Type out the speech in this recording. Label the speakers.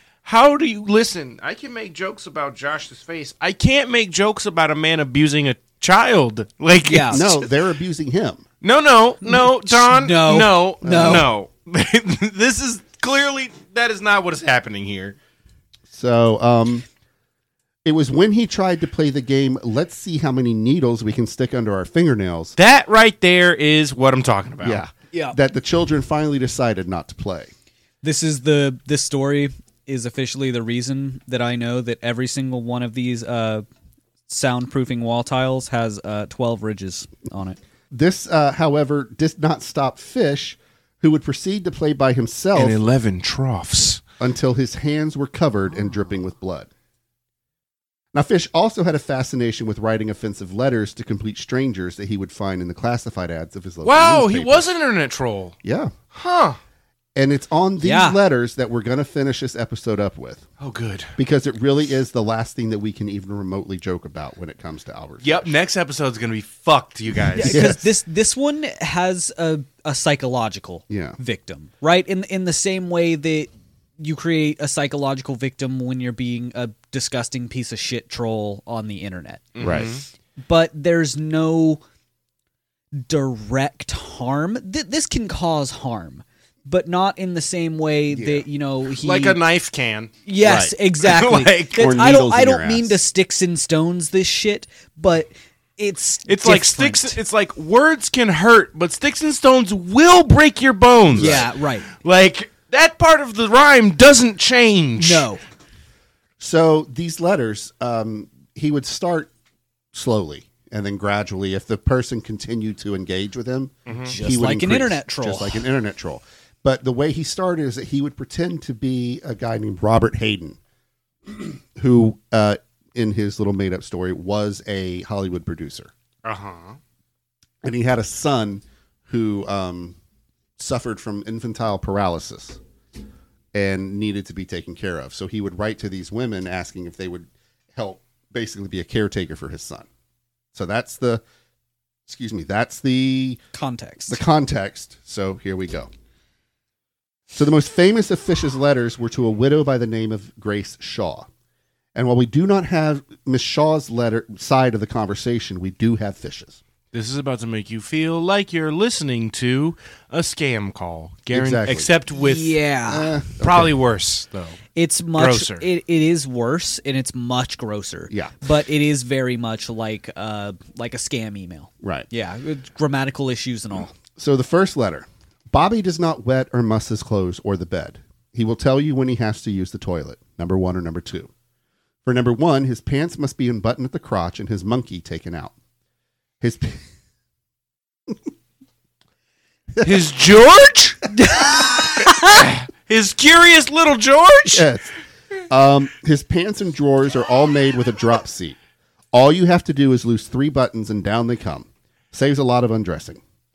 Speaker 1: how do you listen? I can make jokes about Josh's face. I can't make jokes about a man abusing a child. Like,
Speaker 2: Yeah.
Speaker 1: it's-
Speaker 3: No, they're abusing him.
Speaker 1: No, no, no, Don.
Speaker 2: No.
Speaker 1: no,
Speaker 2: No.
Speaker 1: no. this is clearly that is not what is happening here.
Speaker 3: So um, it was when he tried to play the game. Let's see how many needles we can stick under our fingernails.
Speaker 1: That right there is what I'm talking about.
Speaker 3: Yeah,
Speaker 2: Yeah.
Speaker 3: That the children finally decided not to play.
Speaker 2: This is the this story is officially the reason that I know that every single one of these uh, soundproofing wall tiles has uh, 12 ridges on it.
Speaker 3: This, uh, however, did not stop Fish, who would proceed to play by himself
Speaker 1: and 11 troughs.
Speaker 3: until his hands were covered and dripping with blood. Now, Fish also had a fascination with writing offensive letters to complete strangers that he would find in the classified ads of his local
Speaker 1: Wow, he
Speaker 3: newspaper.
Speaker 1: was an internet troll.
Speaker 3: Yeah.
Speaker 1: Huh.
Speaker 3: And it's on these
Speaker 2: Yeah.
Speaker 3: letters that we're going to finish this episode up with
Speaker 1: Oh, good.
Speaker 3: because it really is the last thing that we can even remotely joke about when it comes to Albert.
Speaker 1: Yep, next episode's going to be fucked, you guys.
Speaker 2: because
Speaker 3: Yeah. Yes.
Speaker 2: this this one has a, a psychological
Speaker 3: Yeah.
Speaker 2: victim right in in the same way that you create a psychological victim when you're being a disgusting piece of shit troll on the internet
Speaker 3: Right.
Speaker 2: but there's no direct harm Th- this can cause harm but not in the same way that you know he
Speaker 1: Like a knife can.
Speaker 2: Yes,
Speaker 1: Right.
Speaker 2: exactly.
Speaker 1: Like-
Speaker 2: That's-
Speaker 3: Or
Speaker 2: I
Speaker 3: needles
Speaker 2: don't. I
Speaker 3: in your
Speaker 2: don't mean
Speaker 3: ass.
Speaker 2: to sticks and stones this shit, but it's
Speaker 1: It's like
Speaker 2: different.
Speaker 1: sticks. It's like words can hurt, but sticks and stones will break your bones.
Speaker 2: Yeah, right.
Speaker 1: Like that part of the rhyme doesn't change.
Speaker 2: No,
Speaker 3: So these letters, um, he would start slowly and then gradually, if the person continued to engage with him,
Speaker 2: Just like an internet troll.
Speaker 3: just like an internet troll. But the way he started is that he would pretend to be a guy named Robert Hayden, who, uh, in his little made-up story, was a Hollywood producer,
Speaker 1: Uh huh.
Speaker 3: and he had a son who um, suffered from infantile paralysis and needed to be taken care of. So he would write to these women asking if they would help basically be a caretaker for his son. So that's the excuse me, that's the
Speaker 2: context.
Speaker 3: the context. So here we go. So the most famous of Fish's letters were to a widow by the name of Grace Shaw. And while we do not have Miss Shaw's letter side of the conversation, we do have Fish's.
Speaker 1: This is about to make you feel like you're listening to a scam call, Guaran-
Speaker 3: Exactly.
Speaker 1: except with
Speaker 2: yeah,
Speaker 3: Eh,
Speaker 1: probably worse though.
Speaker 2: it's much.
Speaker 1: grosser.
Speaker 2: It, it is worse, and it's much grosser.
Speaker 3: Yeah.
Speaker 2: but it is very much like uh like a scam email.
Speaker 3: right.
Speaker 2: Yeah, with grammatical issues and all.
Speaker 3: So the first letter Bobby does not wet or muss his clothes or the bed. He will tell you when he has to use the toilet, number one or number two. For number one, his pants must be unbuttoned at the crotch and his monkey taken out. His. p-
Speaker 1: His George. His curious little George.
Speaker 3: yes. Um, his pants and drawers are all made with a drop seat. All you have to do is loose three buttons and down they come. Saves a lot of undressing.